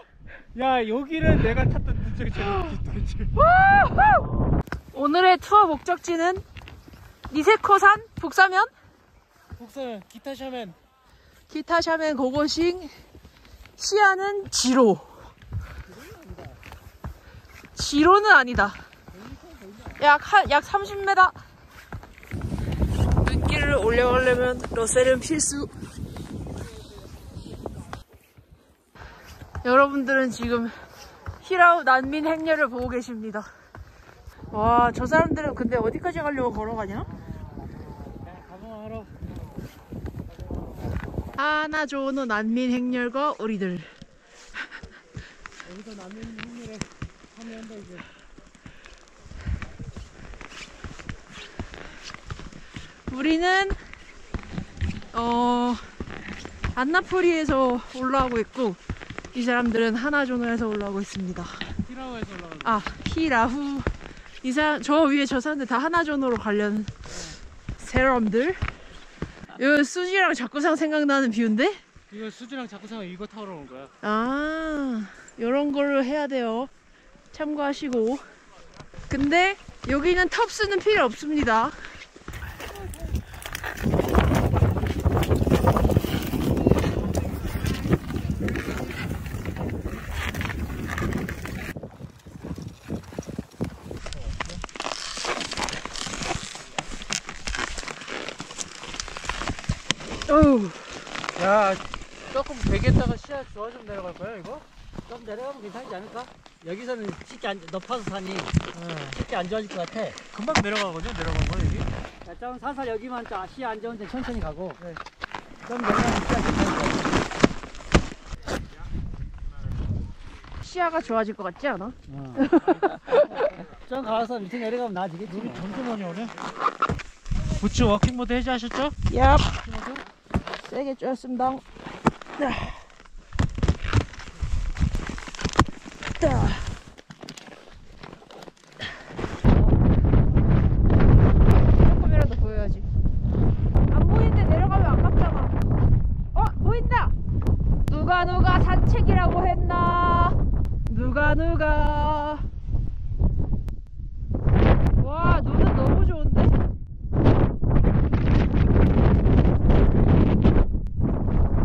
야 여기는 내가 탔던 제일 비슷하지 오늘의 투어 목적지는 니세코산 북사면? 복사는 기타 샤맨 기타샤멘 고고싱 시야는 지로. 지로는 아니다. 약, 한, 약 30m 눈길을 올려가려면 러셀은 필수 여러분들은 지금 히라우 난민 행렬을 보고 계십니다. 와 저 사람들은 근데 어디까지 가려고 걸어가냐? 가방하러 하나조노 난민 행렬과 우리들. 여기서 남는 힘을 참여한다 이제. 우리는 어 안나푸리에서 올라오고 있고 이 사람들은 하나조노에서 올라오고 있습니다. 히라오에서 올라가는 아 히라후 이 사람 저 위에 저 사람들 다 하나조노로 관련 사람들. 요 수지랑 자꾸상 생각나는 뷰인데? 이거 수지랑 자꾸 생각 이거 타러 온 거야 아 요런 걸로 해야 돼요. 참고하시고. 근데 여기는 텁스는 필요 없습니다. 어우, 야 조금 되겠다가 좋아 좀 내려갈 거야 이거? 좀 내려가면 괜찮지 않을까? 여기서는 쉽게 안, 높아서 산이 응 쉽게 안 좋아질 것 같아. 금방 내려가거든 내려간 거 여기 자, 좀 살살 여기만 좀 시야 안 좋은데 천천히 가고. 네. 좀 내려가면 시야 괜찮을 것 같아. 시야가 좋아질 것 같지 않아? 좀 가서 밑에 내려가면 나아지겠지. 뭐. 점점 많이 오네 부츠 워킹 모드 해제하셨죠? 얍. 세게 쪼였습니다. 따. 조금이라도 보여야지. 안 보이는데 내려가면 아깝잖아. 어, 보인다! 누가 누가 산책이라고 했나? 누가 누가? 와, 눈은 너무 좋은데?